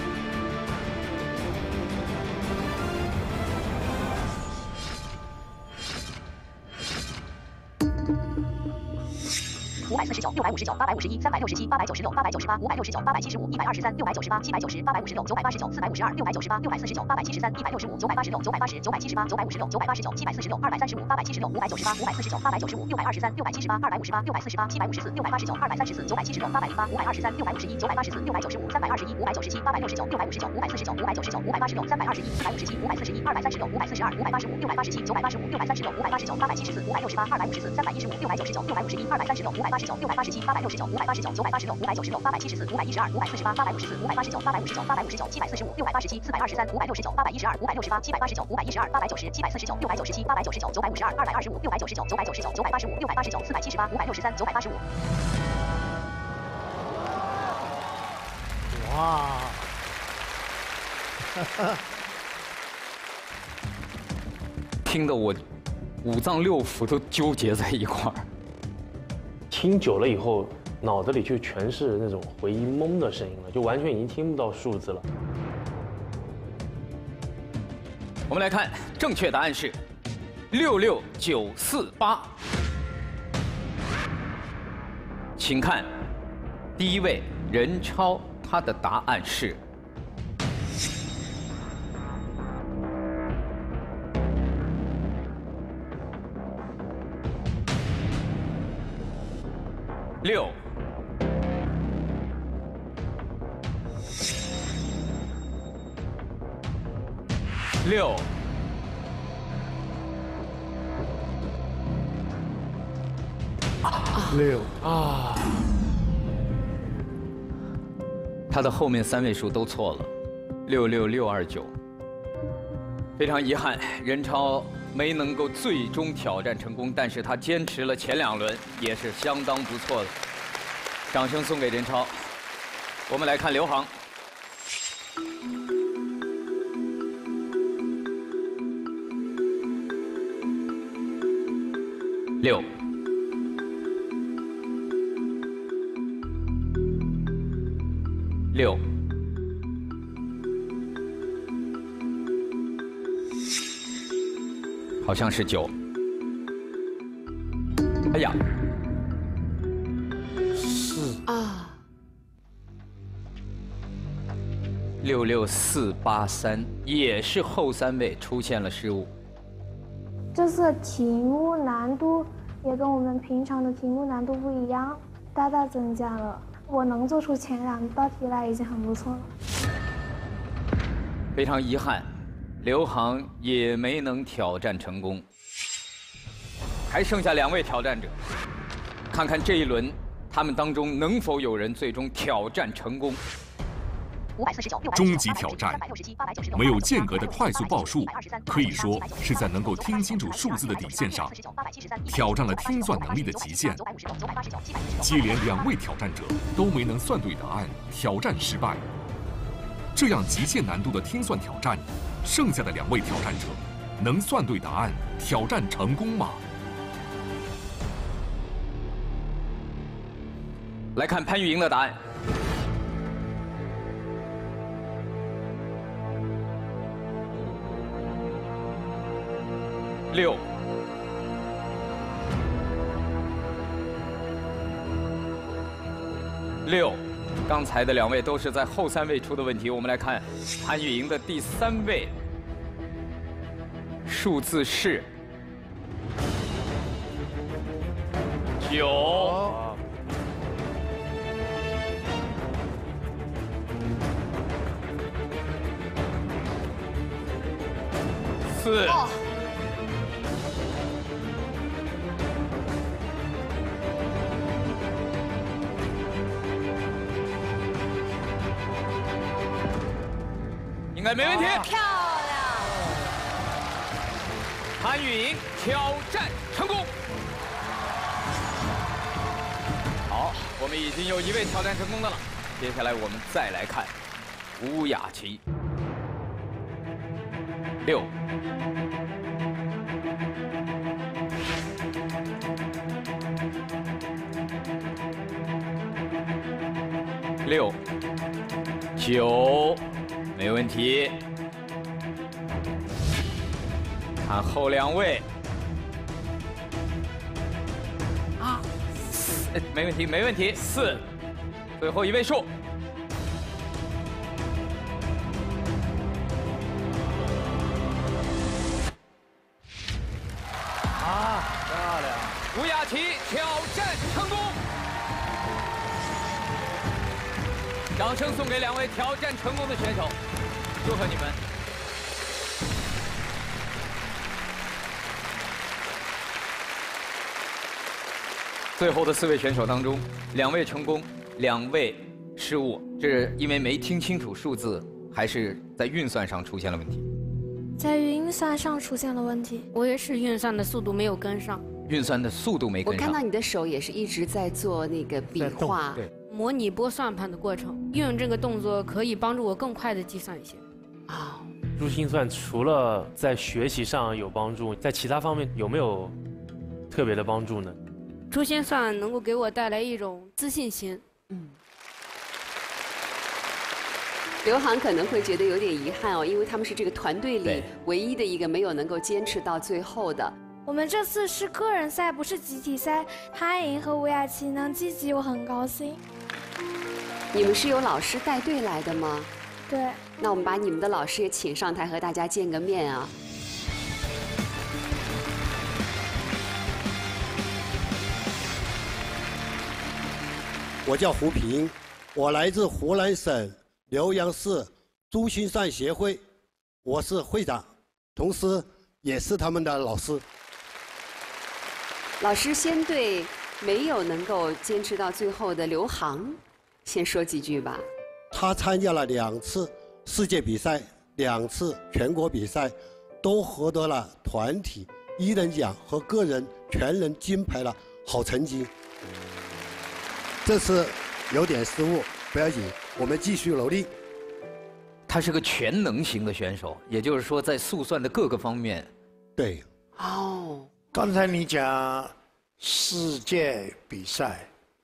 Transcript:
五百四十九，六百五十九，八百五十一，三百六十七，八百九十六，八百九十八，五百六十九，八百七十五，一百二十三，六百九十八，七百九十，八百五十六，九百八十九，四百五十二，六百九十八，六百四十九，八百七十三，一百六十五，九百八十六，九百八十，九百七十八，九百五十六，九百八十九，七百四十六，二百三十五，八百七十六，五百九十八，五百四十九，八百九十五，六百二十三，六百七十八，二百五十八，六百四十八，七百五十四，六百八十九，二百三十四，九百七十六，八百零八，五百二十三，六百五十一，九百八十四，六百九十五，三百二十一，五百九十七，八百六十九，六百五十九，五百四十九，五百九十九，五百八十六，三百二十一，四百五十七，五百四十一，二百三十六，五百四十二，五百八十五，六百八十七，九百八十五，六百三十六，五百八十九，八百七十四，五百六十八，二百五十四，三百一十五，六百九十九，六百五十一，二百三十六，五百八十九，六百八十七，八百六十九，五百八十九，九百八十六，五百九十六，八百七十四，五百一十二，五百四十八，八百五十四，五百八十九，八百五十九，八百五十九，七百四十五，六百八十七，四百二十三，五百六十九，八百一十二，五百六十八，七百八十九，五百一十二，八百九十，七百四十九，六百九十七，八百九十九，九百五十二，二百二十五，六百九十九，九百九十九，九百八十五，六百八十九，四百七十八，五百六十三，九百八十五。哇！听得我五脏六腑都纠结在一块儿。听久了以后，脑子里就全是那种回音懵的声音了，就完全已经听不到数字了。我们来看，正确答案是六六九四八。请看，第一位任超，他的答案是。六六六啊！他的后面三位数都错了，六六六二九。非常遗憾，任超。没能够最终挑战成功，但是他坚持了前两轮，也是相当不错的。掌声送给任超。我们来看刘航，六六。好像是九。哎呀，四啊，六六四八三也是后三位出现了失误。这次题目难度也跟我们平常的题目难度不一样，大大增加了。我能做出前两道题来已经很不错了。非常遗憾。刘航也没能挑战成功，还剩下两位挑战者，看看这一轮他们当中能否有人最终挑战成功。终极挑战，没有间隔的快速报数，可以说是在能够听清楚数字的底线上，挑战了听算能力的极限。接连两位挑战者都没能算对答案，挑战失败。这样极限难度的听算挑战。剩下的两位挑战者能算对答案，挑战成功吗？来看潘玉莹的答案：六六。刚才的两位都是在后三位出的问题，我们来看潘玉莹的第三位数字是九四。没问题。漂亮！潘玉莹挑战成功。好，我们已经有一位挑战成功的了。接下来我们再来看吴雅琪。六六九。没问题，看后两位，啊，没问题，没问题。四，最后一位数。啊，漂亮！吴雅琪挑战成功。掌声送给两位挑战成功的选手，祝贺你们！最后的四位选手当中，两位成功，两位失误，这是因为没听清楚数字，还是在运算上出现了问题？在运算上出现了问题，我也是运算的速度没有跟上。运算的速度没跟上。我看到你的手也是一直在做那个笔画。对。模拟拨算盘的过程，运用这个动作可以帮助我更快的计算一些。啊，珠心算除了在学习上有帮助，在其他方面有没有特别的帮助呢？珠心算能够给我带来一种自信心。嗯。刘航可能会觉得有点遗憾哦，因为他们是这个团队里唯一的一个没有能够坚持到最后的。我们这次是个人赛，不是集体赛。潘莹和吴雅琪能晋级，我很高兴。你们是有老师带队来的吗？对。那我们把你们的老师也请上台和大家见个面啊。我叫胡平，我来自湖南省浏阳市珠心算协会，我是会长，同时也是他们的老师。老师先对没有能够坚持到最后的刘航。先说几句吧。他参加了两次世界比赛，两次全国比赛，都获得了团体一等奖和个人全能金牌的好成绩。这次有点失误，不要紧，我们继续努力。他是个全能型的选手，也就是说，在速算的各个方面，对。哦。刚才你讲世界比赛。